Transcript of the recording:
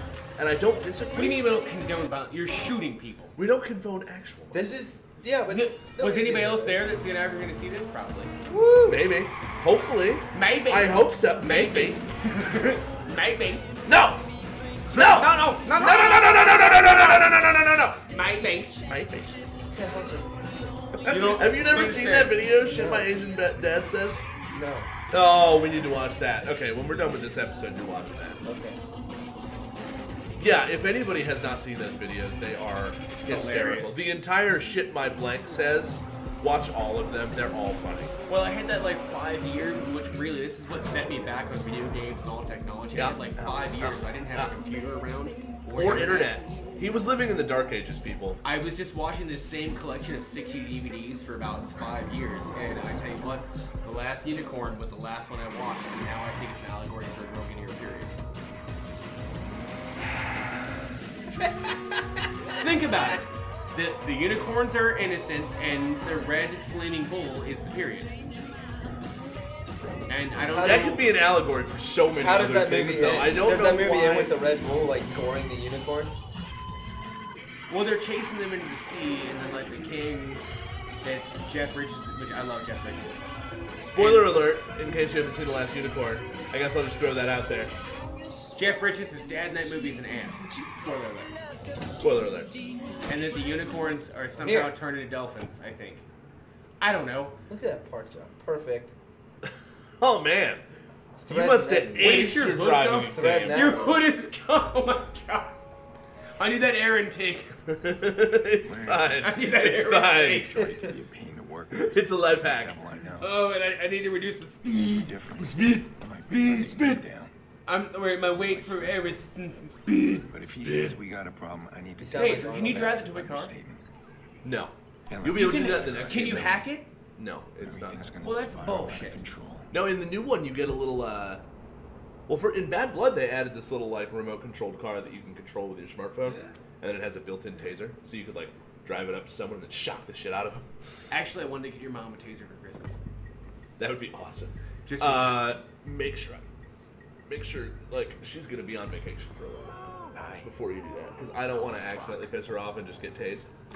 and I don't disagree. What do you mean we don't condone violence? You're shooting people. We don't condone actual. This is yeah, but Was anybody else there that's gonna ever gonna see this? Probably. Woo! Maybe. Hopefully. Maybe. I hope so. Maybe. Maybe. No. No. No, no, no, No. No. No. No. No. No. No. No. No. No. No. No. No. No. No. Maybe. Maybe. The hell just You know, Have you never seen that video? Shit, my Asian dad says. no. Oh, we need to watch that. Okay, when we're done with this episode, you watch that. Okay. Yeah, if anybody has not seen those videos, they are hysterical. Hilarious. The entire shit my blank says, watch all of them. They're all funny. Well, I had that like five year, which really this is what set me back on video games and all technology. I had like five years, so I didn't have a computer around Or internet. He was living in the dark ages, people. I was just watching this same collection of 60 DVDs for about five years, and I tell you what, The Last Unicorn was the last one I watched, and now I think it's an allegory for a broken ear period. think about it. The, the unicorns are innocents, and the red flaming bull is the period. And I don't How know. That could be an allegory for so many How does other that things, movie though. end? I don't does know that movie why. end with the Red Bull like goring the unicorn? Well, they're chasing them into the sea, and then like the king, that's Jeff Bridges, which I love Jeff Bridges. Spoiler alert, in case you haven't seen The Last Unicorn. I guess I'll just throw that out there. Jeff Bridges' his dad in that movie is an ass. Spoiler alert. Spoiler alert. And that the unicorns are somehow Here. turned into dolphins. I think. I don't know. Look at that park job. Perfect. Oh, man. You must have netting. Wait, aced is your your hood driving exam. Your hood is gone. Oh my god. I need that air intake. it's fine. I need that It's air fine. intake. Try to give a pain to work with. It's a life hack. I know. Oh, and I, I need to reduce the speed. Different. Speed. I might be letting Speed. You down. I'm wait, my weight for everything. Speed. But if he says we got a problem, I need to sound Hey, like can you drive Bass. the toy car? Statement. No. Yeah, You'll be able to can, do that the next can you hack it? No, it's not. Gonna Well, that's spiral out of bullshit. Control. No, in the new one you get a little uh well for in Bad Blood they added this little like remote controlled car that you can control with your smartphone. And then it has a built-in taser. So you could like drive it up to someone and then shock the shit out of them. Actually, I wanted to get your mom a taser for Christmas. That would be awesome. Just uh make sure make sure like she's gonna be on vacation for a little while Aye. before you do that. Because I don't want to accidentally piss her off and just get tased.